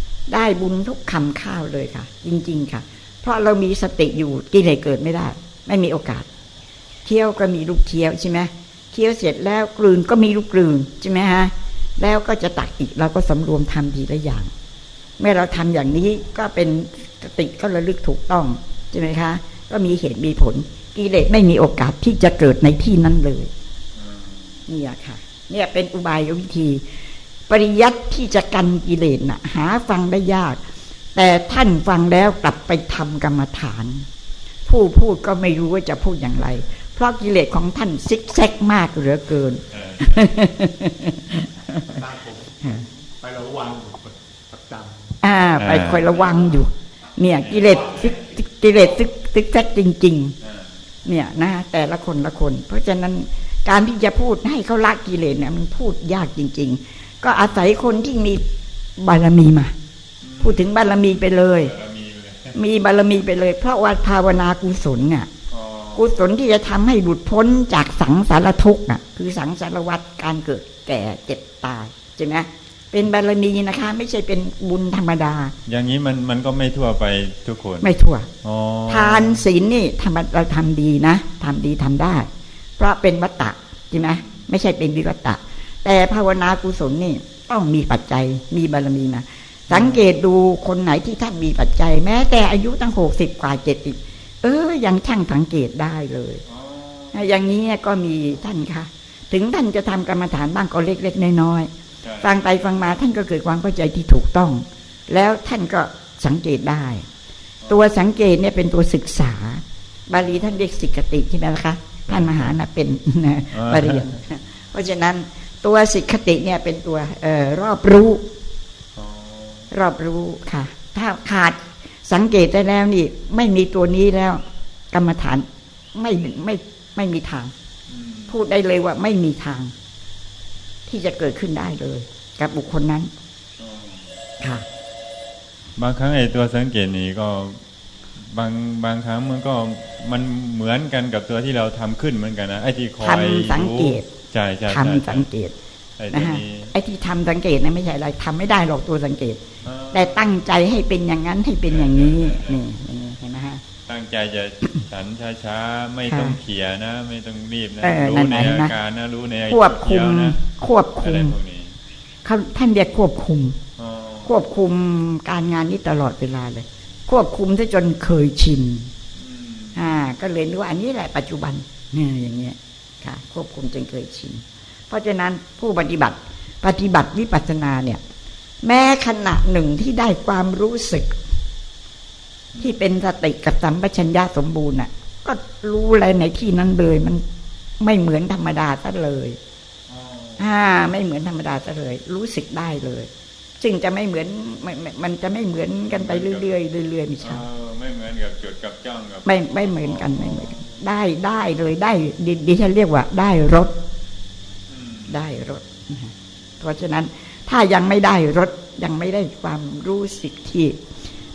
ได้บุญทุกคำข้าวเลยค่ะ จริง ๆ ค่ะ เพราะเรามีสติอยู่กิเลสเกิดไม่ได้ ไม่มีโอกาสเคี้ยวก็มีลูกเคี้ยวใช่ไหมเคี้ยวเสร็จแล้วกลืนก็มีลูกกลืนใช่ไหมฮะแล้วก็จะตักอีกเราก็สำรวมทำทีละอย่าง เมื่อเราทำอย่างนี้ก็เป็น สติก็ระลึกถูกต้องใช่ไหมคะ ก็มีเหตุมีผล กิเลสไม่มีโอกาสที่จะเกิดในที่นั้นเลยเนี่ยค่ะ เนี่ยเป็นอุบายวิธี ปริยัติที่จะกันกิเลสน่ะ หาฟังได้ยาก แต่ท่านฟังแล้วกลับไปทำกรรมฐานพผู้พูดก็ไม่รู้ว่าจะพูดอย่างไร เพราะกิเลสของท่านซิกแซกมากเหลือเกินเออตามผมไประวังประจอ่า ไปคอยระวังอยู่ เนี่ยกิเลสซิกกิเลสซิกซิกแซกจริง ๆ เนี่ยนะแต่ละคนละคน เพราะฉะนั้นการที่จะพูดให้เขาละกิเลสเนี่ยมันพูดยากจริง ๆ ก็อาศัยคนที่มีบารมีมา พูดถึงบารมีไปเลยบารมีเลยมีบารมีไปเลย เพราะว่าภาวนากุศลเนี่ยอ๋อกุศลที่จะทำให้หลุดพ้นจากสังสารทุกข์น่ะ คือสังสารวัฏการเกิดแก่เจ็บตายใช่ไหม เป็นบารมีนะคะ ไม่ใช่เป็นบุญธรรมดา อย่างนี้มันมันก็ไม่ทั่วไปทุกคน ไม่ทั่วอ๋อทานศีลนี่ทำเราทำดีนะทำดีทำได้ เพราะเป็นวัตตะใช่ไหมไม่ใช่เป็นวิวัตตะ แต่ภาวนากุศลนี่ต้องมีปัจจัยมีบารมีมาสังเกตดูคนไหนที่ท่านมีปัจจัย แม้แต่อายุตั้งหกสิบกว่าเจ็ดสิบเออ ยังช่างสังเกตได้เลยอ๋ออย่างนี้ก็มีท่านค่ะ ถึงท่านจะทำกรรมฐานบ้างก็เล็กๆน้อยใช่ๆ ฟังไปฟังมาท่านก็เกิดความเข้าใจที่ถูกต้อง แล้วท่านก็สังเกตได้ ตัวสังเกตเนี่ยเป็นตัวศึกษา บาลีท่านเรียกสิกติใช่ไหมล่ะคะท่านมหานะเป็นบาลีเพราะฉะนั้นตัวสิกขติเนี่ยเป็นตัวเอ่อรอบรู้อ๋อรอบรู้ค่ะ ถ้าขาดสังเกตได้แล้วนี่ ไม่มีตัวนี้แล้ว กรรมฐานไม่ไม่ไม่มีทางอืมพูดได้เลยว่าไม่มีทาง ที่จะเกิดขึ้นได้เลย กับบุคคลนั้นอ๋อค่ะบางครั้งไอ้ตัวสังเกตนี่ก็บางบางครั้งมันก็มันเหมือนกันกับตัวที่เราทำขึ้นเหมือนกันนะไอ้ที่คอยทำสังเกตรู้ใช่ใช่ใช่ทำสังเกตไอ้ตันะวฮะนี้ไอ้ที่ทำสังเกตนะไม่ใช่อะไรทำไม่ได้หรอกตัวสังเกตอ๋อแต่ตั้งใจให้เป็นอย่างนั้นให้เป็นอย่างนี้นี่ ใจจะฉันช้าๆ ไม่ค่ะต้องเขียนะ ไม่ต้องรีบนะเออรู้นั่นในไงเห็นไหมอาการนะ รู้ในควบคุมเดี๋ยวนะควบอะคุไรมพวกนี้เขาท่านเรียกควบคุมอ๋อควบคุมการงานนี้ตลอดเวลาเลย ควบคุมซะจนเคยชินอืมอ่า ก็เลยรู้ว่าอันนี้แหละปัจจุบันเนี่ยอย่างเงี้ยค่ะ ควบคุมจนเคยชิน เพราะฉะนั้นผู้ปฏิบัติปฏิบัติวิปัสสนาเนี่ย แม้ขณะหนึ่งที่ได้ความรู้สึก ที่เป็นสติกับสัมปชัญญะสมบูรณ์น่ะ ก็รู้อะไรในที่นั้นเลย มันไม่เหมือนธรรมดาซะเลยอ๋ออ่าไม่เหมือนธรรมดาซะเลย รู้สึกได้เลย ซึ่งจะไม่เหมือนมันมันมันจะไม่เหมือนกันไปเรื่อยๆเรื่อยๆไม่เอใช่อไม่เหมือนกับจดกับจ้องกับไม่ไม่เหมือนกันไม่เหมือนกันได้ได้เลยได้ดิดิฉันเรียกว่า ได้รสอืมได้รสนะฮะเพราะฉะนั้นถ้ายังไม่ได้รสยังไม่ได้ความรู้สึกที่